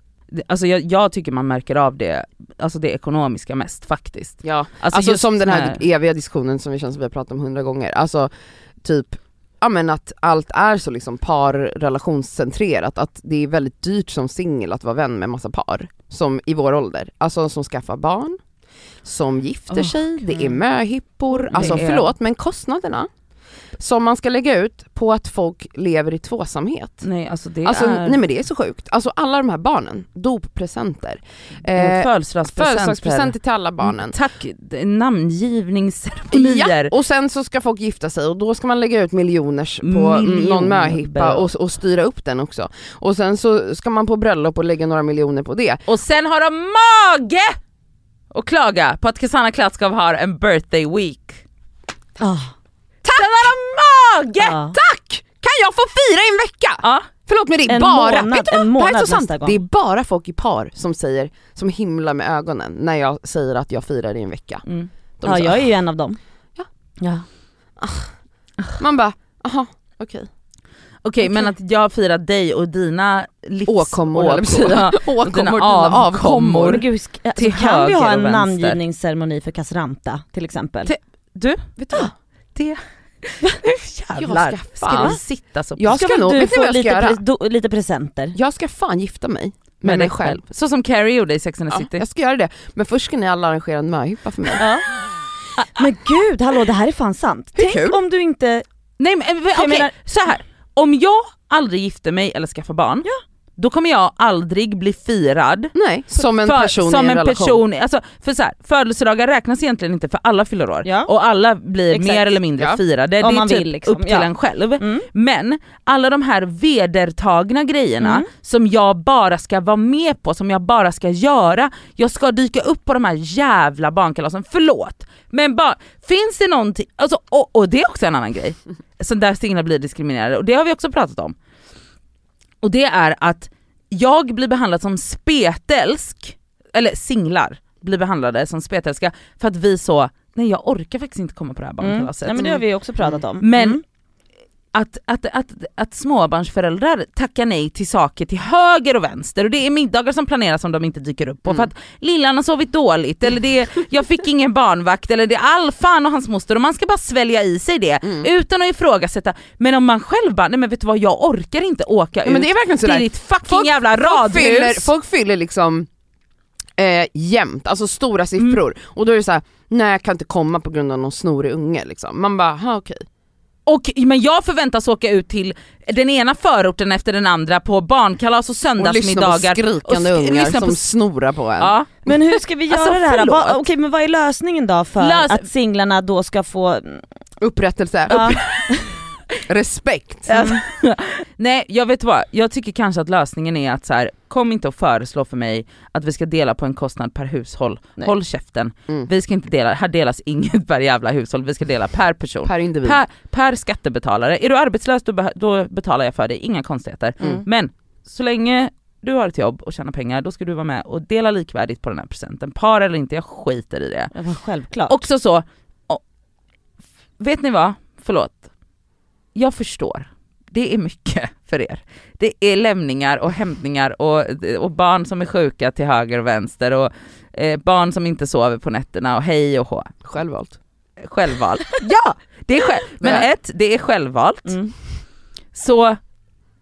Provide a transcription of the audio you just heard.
Det- Alltså jag, jag tycker man märker av det, alltså det ekonomiska mest faktiskt. Ja. Alltså, Alltså just som den här när- eviga diskussionen som vi känns som vi har pratat om hundra gånger, alltså typ Ja men att allt är så liksom parrelationscentrerat, att det är väldigt dyrt som singel att vara vän med massa par som i vår ålder, alltså som skaffar barn, som gifter Åh, sig, gud. det är möhippor, Det alltså är- förlåt men kostnaderna som man ska lägga ut på att folk lever i tvåsamhet. Nej alltså det Alltså är nej men det är så sjukt, alltså alla de här barnen, doppresenter, eh, eh, födelsedagspresenter. födelsedagspresenter till alla barnen, Mm, Tack, d- namngivningsceremonier. Ja, och sen så ska folk gifta sig och då ska man lägga ut miljoners på Miljonbelopp. någon möhippa och, och styra upp den också. Och sen så ska man på bröllop och lägga några miljoner på det. Och sen har de mage och klaga på att Kasanna Klatskov har en birthday week. Ah, Sen har de mage! Ja. Tack! Kan jag få fira i en vecka? Ja. Förlåt men det är En bara, månad, vet du vad? en det här är månad så sant. nästa gång. Det är bara folk i par som säger, som himlar med ögonen när jag säger att jag firar i en vecka. Mm. De ja så, jag är ju en av dem. Ja. ja. Man bara, aha okej. Okej men att jag firar dig och dina livs... Åkommor, höll jag på att säga. åkommor. Och dina Åkommor, dina avkommor. Men gud, sk- alltså, Till kan vi höger ha och en vänster. namngivningsceremoni för Kassranta till exempel? Till- Du, Vet du vad? det... Jävlar. Jävlar. Ska Ska vi vi sitta så Jag ska, väl nog, du vet ni få vad jag ska lite, göra? pre- do- lite presenter? Jag ska fan gifta mig med, mig själv. Så som Carrie gjorde i Sex and the Ja, City. jag ska göra det, men först ska ni alla arrangera en möhippa för mig. Ja. Ah, Men gud, hallå det här är fan sant. Hur Tänk kul? om du inte... Nej men eh, okej, menar- så här. Om jag aldrig gifter mig eller skaffar barn, då kommer jag aldrig bli firad Nej, som en för, person som i en, en relation. person, alltså, för så här, födelsedagar räknas egentligen inte för alla fyller år Ja. och alla blir Exakt. mer eller mindre Ja. firade, Om det är man typ vill, liksom. upp till Ja. en själv. Mm. Men alla de här vedertagna grejerna Mm. som jag bara ska vara med på, som jag bara ska göra, jag ska dyka upp på de här jävla barnkalasen, förlåt. Men bara, finns det någonting, alltså, och, och det är också en annan grej, så där singlar blir diskriminerade och det har vi också pratat om. Och det är att jag blir behandlad som spetälsk, eller singlar blir behandlade som spetälska för att vi så, nej jag orkar faktiskt inte komma på det här Mm. barnkalaset. Nej men det har vi ju också pratat om. Men Mm. att, att, att, att småbarnsföräldrar tackar nej till saker till höger och vänster och det är middagar som planeras som de inte dyker upp på för Mm. att lillan har sovit dåligt eller det är, jag fick ingen barnvakt eller det är Alfan och hans moster och man ska bara svälja i sig det Mm. utan att ifrågasätta. Men om man själv bara, nej men vet du vad jag orkar inte åka Ja, men det ut är verkligen till sådär, ditt fucking Folk- jävla folk radhus. fyller, folk fyller liksom eh, jämnt, alltså stora Mm. siffror. Och då är det så här: nej jag kan inte komma på grund av någon snorig unge liksom. Man bara, ha okej. Och, men jag förväntas åka ut till den ena förorten efter den andra på barnkalas och Och lyssna på söndagsmiddagar. skrikande och sk- ungar lyssna som på- snorar på en. Ja. Men hur ska vi göra Alltså, det här? förlåt. Va, okej men vad är lösningen då för Lös- att singlarna då ska få... mm, Upprättelse, Ja, respekt. Nej jag vet vad, jag tycker kanske att lösningen är att så här, kom inte och föreslå för mig att vi ska dela på en kostnad per hushåll. Nej. Håll käften. Mm. Vi ska inte dela, här delas inget per jävla hushåll, vi ska dela per person. Per, Per individ. per, skattebetalare. Är du arbetslös då, be- då betalar jag för dig, inga konstigheter. Mm. Men så länge du har ett jobb och tjänar pengar, då ska du vara med och dela likvärdigt på den här presenten. Par eller inte, jag skiter i det. ja, men självklart. Också så, och, vet ni vad? Förlåt. Jag förstår. Det är mycket för er. Det är lämningar och hämtningar och, och barn som är sjuka till höger och vänster och eh, barn som inte sover på nätterna och hej och hå. Självvalt. Självvalt. ja! Det är själv, men Nej. ett, det är självvalt. Mm. Så